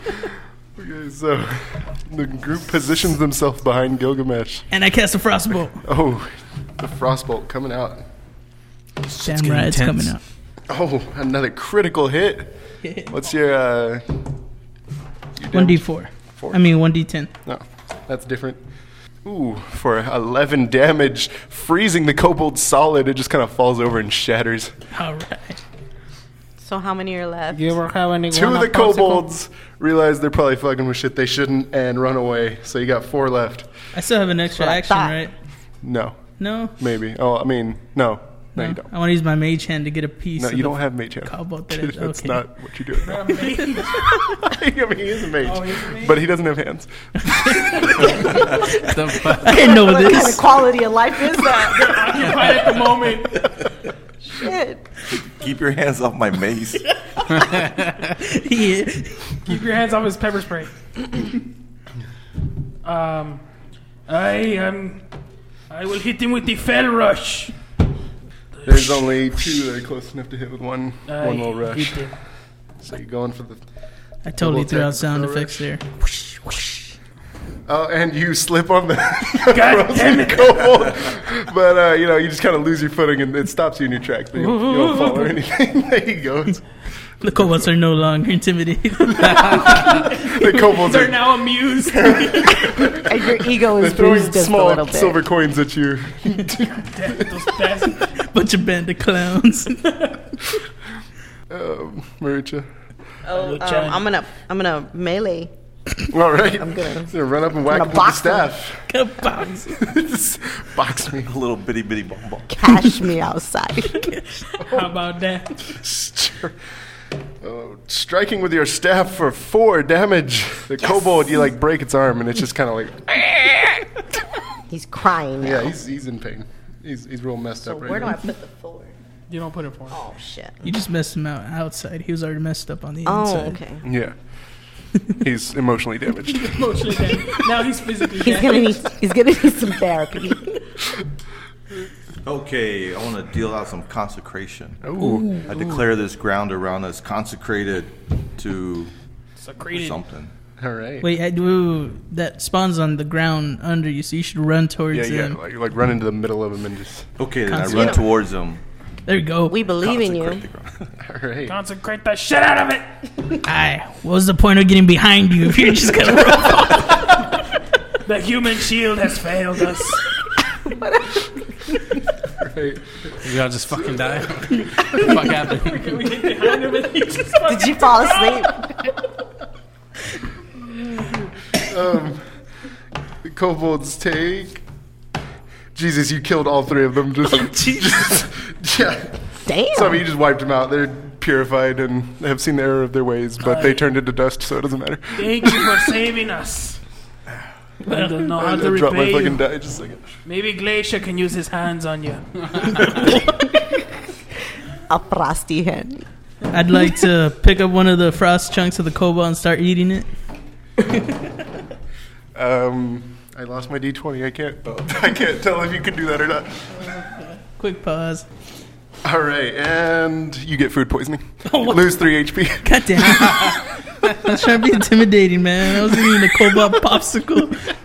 Okay, so the group positions themselves behind Gilgamesh. and I cast a frostbolt. Oh, the frostbolt coming out. Damn right, it's intense. coming out. Oh, another critical hit. What's your uh? your One d damage? four. Four. I mean one d ten. No, that's different. Ooh, for 11 damage, freezing the kobold solid. It just kind of falls over and shatters. All right. so how many are left? You ever have any? Two of the kobolds realize they're probably fucking with shit they shouldn't and run away. So you got four left. I still have an extra What I action, thought. right? No, No. maybe. Oh, I mean, no. No, you don't. I want to use my mage hand to get a piece. No, of you Oh, the don't have mage hand. Kobold that is- That's okay. not what you do. I kobolds. mean, he is a mage, he's a mage? but he doesn't have hands. The fuck? I didn't know What kind of this. quality of life is that? Occupied at the moment. Shit. Keep your hands off my mace. Yeah. Keep your hands off his pepper spray. um, I am. I will hit him with the fell rush. There's only two that are close enough to hit with one, Uh, I one little hit rush. him. So you're going for the I totally Double threw out tap, sound double effects there. Oh, and you slip on the God damn it. goal. But, uh, you know, you just kind of lose your footing and it stops you in your tracks, but you, don't- you don't fall or anything. there you go. It's- The kobolds are no longer intimidated. the kobolds They're are now amused. Um, And your ego is throwing bruised just a small little bit. silver coins at you. Those bastards. Bunch of band of clowns. Um, Marucha. Oh, um, I'm gonna, I'm gonna melee. All right. I'm gonna- So run up and whack gonna him with the box them. staff. Kabox. Just box me. A little bitty bitty bum bum. Cash me outside. How about that? Oh, striking with your staff for four damage. The kobold, you like break its arm and it's just kind of like, He's crying. yeah, he's, he's in pain. He's, he's real messed So up right where do now. I put the four? You don't put it for him. Oh shit. You just messed him out outside. He was already messed up on the Oh, inside. okay. yeah. he's emotionally damaged. Emotionally dead. Now he's physically He's dead. gonna need, he's gonna need some therapy. Okay, I want to deal out some consecration. Ooh. I declare this ground around us consecrated to Secreted. something. All right. Wait, I do that spawns on the ground under you, so you should run towards yeah, yeah. them. Like, like run into the middle of him and just. Okay, then I Concentrate. run towards him. there you go. We believe in you. Consecrate the ground. All right. Consecrate the shit out of it. Aye. What was the point of getting behind you if you're just gonna run? The human shield has failed us. Right. We all just fucking die. Fuck happened? we get behind him and he just fucking Did you fall asleep? The kobolds take. Jesus, you killed all three of them. Just, just yeah. Damn. So I mean, you just wiped them out. They're purified and have seen the error of their ways, but they turned into dust, so it doesn't matter. Thank you for saving us. I don't know I, how I to dropped my repay fucking you. die. Just like Maybe Glacier can use his hands on you. a frosty hen. I'd like to pick up one of the frost chunks of the cobalt and start eating it. um, I lost my D twenty. I can't. I can't tell if you can do that or not. Quick pause. All right, and you get food poisoning. Oh, Lose three HP. God damn. I was trying to be intimidating, man. I was eating a cobalt popsicle.